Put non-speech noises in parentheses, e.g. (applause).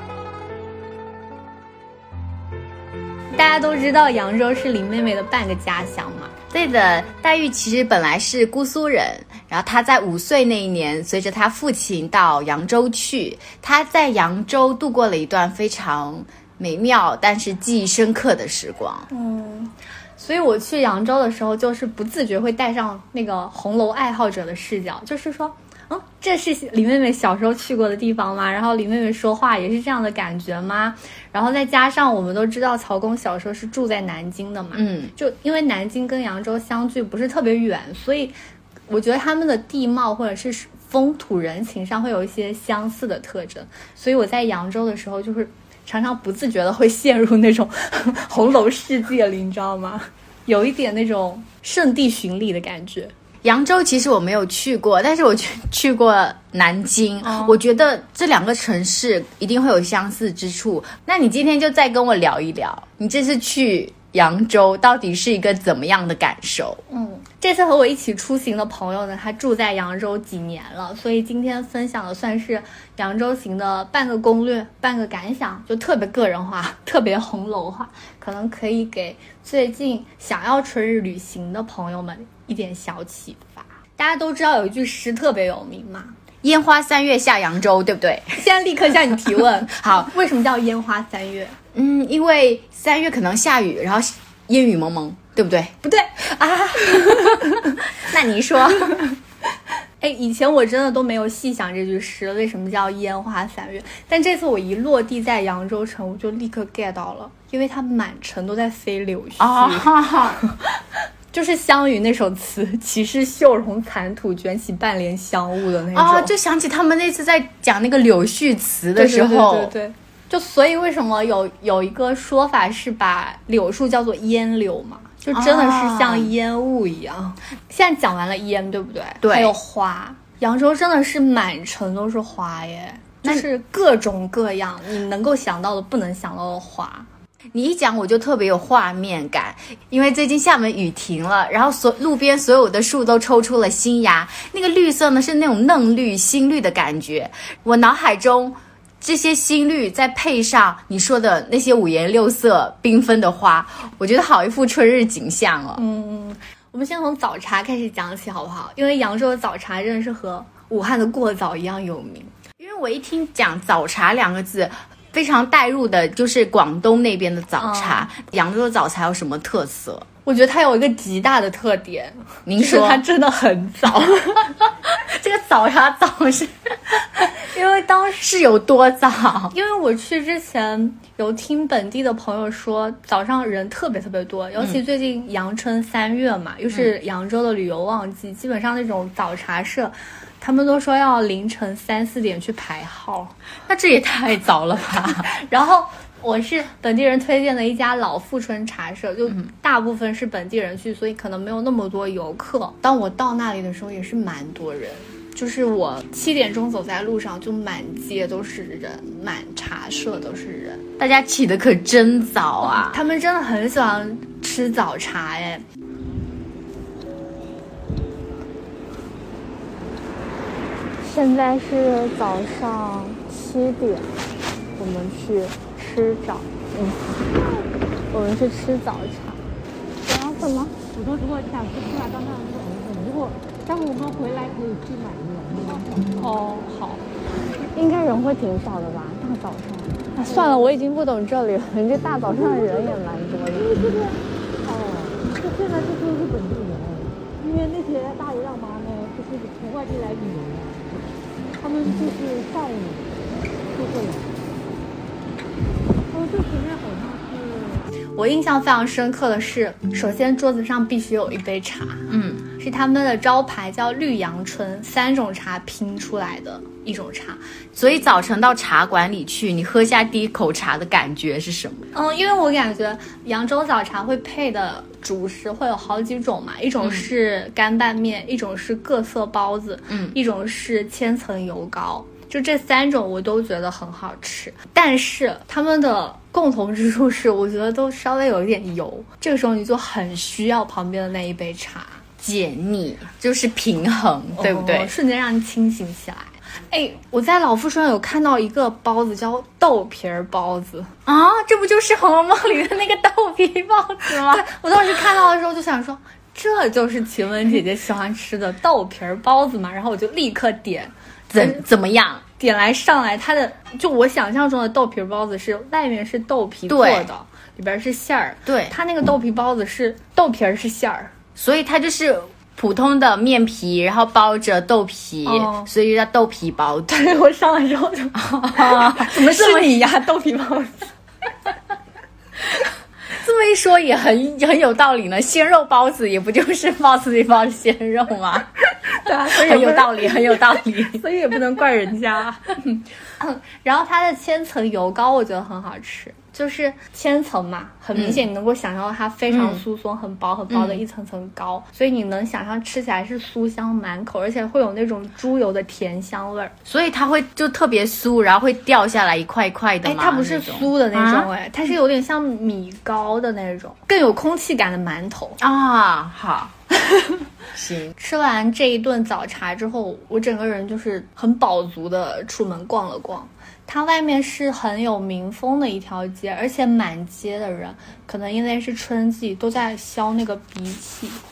大家都知道扬州是林妹妹的半个家乡嘛。对的，黛玉其实本来是姑苏人，然后她在五岁那一年，随着她父亲到扬州去，她在扬州度过了一段非常美妙但是记忆深刻的时光。嗯，所以我去扬州的时候，就是不自觉会带上那个红楼爱好者的视角，就是说，嗯，这是李妹妹小时候去过的地方吗？然后李妹妹说话也是这样的感觉吗？然后再加上我们都知道曹公小时候是住在南京的嘛，嗯，就因为南京跟扬州相距不是特别远，所以我觉得他们的地貌或者是风土人情上会有一些相似的特征，所以我在扬州的时候就是常常不自觉的会陷入那种 (laughs) 红楼世界里，你知道吗？有一点那种圣地巡礼的感觉。扬州其实我没有去过，但是我去去过南京。哦我觉得这两个城市一定会有相似之处。那你今天就再跟我聊一聊，你这次去扬州到底是一个怎么样的感受？嗯，这次和我一起出行的朋友呢，他住在扬州几年了，所以今天分享的算是扬州行的半个攻略、半个感想，就特别个人化、特别红楼化，可能可以给最近想要春日旅行的朋友们一点小启发。大家都知道有一句诗特别有名嘛，烟花三月下扬州，对不对？(laughs) 现在立刻向你提问，(laughs) 好，为什么叫烟花三月？嗯，因为三月可能下雨，然后烟雨蒙蒙，对不对？不对。啊，(laughs) 那你说，(laughs) 哎，以前我真的都没有细想这句诗为什么叫烟花三月，但这次我一落地在扬州城，我就立刻 get 到了，因为它满城都在飞柳絮，啊。哈哈，就是湘云那首词“岂是绣容残土，卷起半帘香雾”的那种。啊，就想起他们那次在讲那个柳絮词的时候，对对对对。就所以为什么有有一个说法是把柳树叫做烟柳嘛？就真的是像烟雾一样。现在讲完了烟，对不对？对还有花，扬州真的是满城都是花耶，就是各种各样你能够想到的、不能想到的花。你一讲我就特别有画面感，因为最近厦门雨停了，然后所路边所有的树都抽出了新芽，那个绿色呢是那种嫩绿、新绿的感觉。我脑海中这些新绿再配上你说的那些五颜六色、缤纷的花，我觉得好一幅春日景象哦。嗯，我们先从早茶开始讲起好不好？因为扬州的早茶真的是和武汉的过早一样有名。因为我一听讲早茶两个字。非常带入的就是广东那边的早茶，扬州的早茶有什么特色？我觉得它有一个极大的特点，您就是说它真的很早。(laughs) 这个早茶早是 (laughs) 因为当时，是有多早？因为我去之前有听本地的朋友说，早上人特别特别多，尤其最近阳春三月嘛，又是扬州的旅游旺季，基本上那种早茶社。他们都说要凌晨三四点去排号，那这也太早了吧？(laughs) 然后我是本地人推荐的一家老富春茶社，就大部分是本地人去，所以可能没有那么多游客。当我到那里的时候，也是蛮多人。就是我七点钟走在路上，就满街都是人，满茶社都是人。大家起的可真早啊！他们真的很喜欢吃早茶哎。现在是早上七点，我们去吃早，嗯，我们去吃早茶。想要什么？我说如果想吃吃麻当然是红粉，如果待会我们回来可以去买一个。哦，好。应该人会挺少的吧？大早上。啊，算了，我已经不懂这里了。人家大早上的人也蛮多的。这个哦，这现在这都是本地人，因为那些大爷大妈呢，就是从外地来旅游的，他们就是上午就会来。哦，这前面好像是。我印象非常深刻的是，首先桌子上必须有一杯茶，嗯，是他们的招牌，叫绿阳春，三种茶拼出来的一种茶。所以早晨到茶馆里去，你喝下第一口茶的感觉是什么？嗯，因为我感觉扬州早茶会配的主食会有好几种嘛，一种是干拌面，一种是各色包子，嗯一种是千层油糕。就这三种我都觉得很好吃，但是它们的共同之处是，我觉得都稍微有一点油。这个时候你就很需要旁边的那一杯茶，解腻就是平衡，对不对？哦瞬间让你清醒起来。哎，我在老夫书上有看到一个包子叫豆皮儿包子，啊，这不就是《红楼梦》里的那个豆皮包子吗？我当时看到的时候就想说，这就是晴雯姐姐喜欢吃的豆皮儿包子嘛，然后我就立刻点。怎怎么样？点来上来，它的就我想象中的豆皮包子是外面是豆皮做的，里边是馅儿。对它那个豆皮包子是豆皮儿是馅儿，所以它就是普通的面皮，然后包着豆皮，哦所以叫豆皮包子。对 (laughs) 我上来之后就啊，(laughs) 怎么是你呀？豆皮包子。(laughs) 这么一说也很很有道理呢。鲜肉包子也不就是包子里包着鲜肉吗？(laughs) 对啊，所以很有道理，(laughs) 很有道理。所以也不能怪人家。(laughs) 嗯，然后它的千层油糕我觉得很好吃，就是千层嘛，很明显你能够想象到它非常嗯疏松、很薄很薄的一层层糕，所以你能想象吃起来是酥香满口，而且会有那种猪油的甜香味儿。所以它会就特别酥，然后会掉下来一块一块的哎，它不是酥的那种，啊哎、它是有点像米糕的那种，更有空气感的馒头。啊，好，(laughs) 行，吃完这一顿早茶之后，我整个人就是很饱足的出门逛了逛。它外面是很有民风的一条街，而且满街的人，可能因为是春季，都在消那个鼻涕。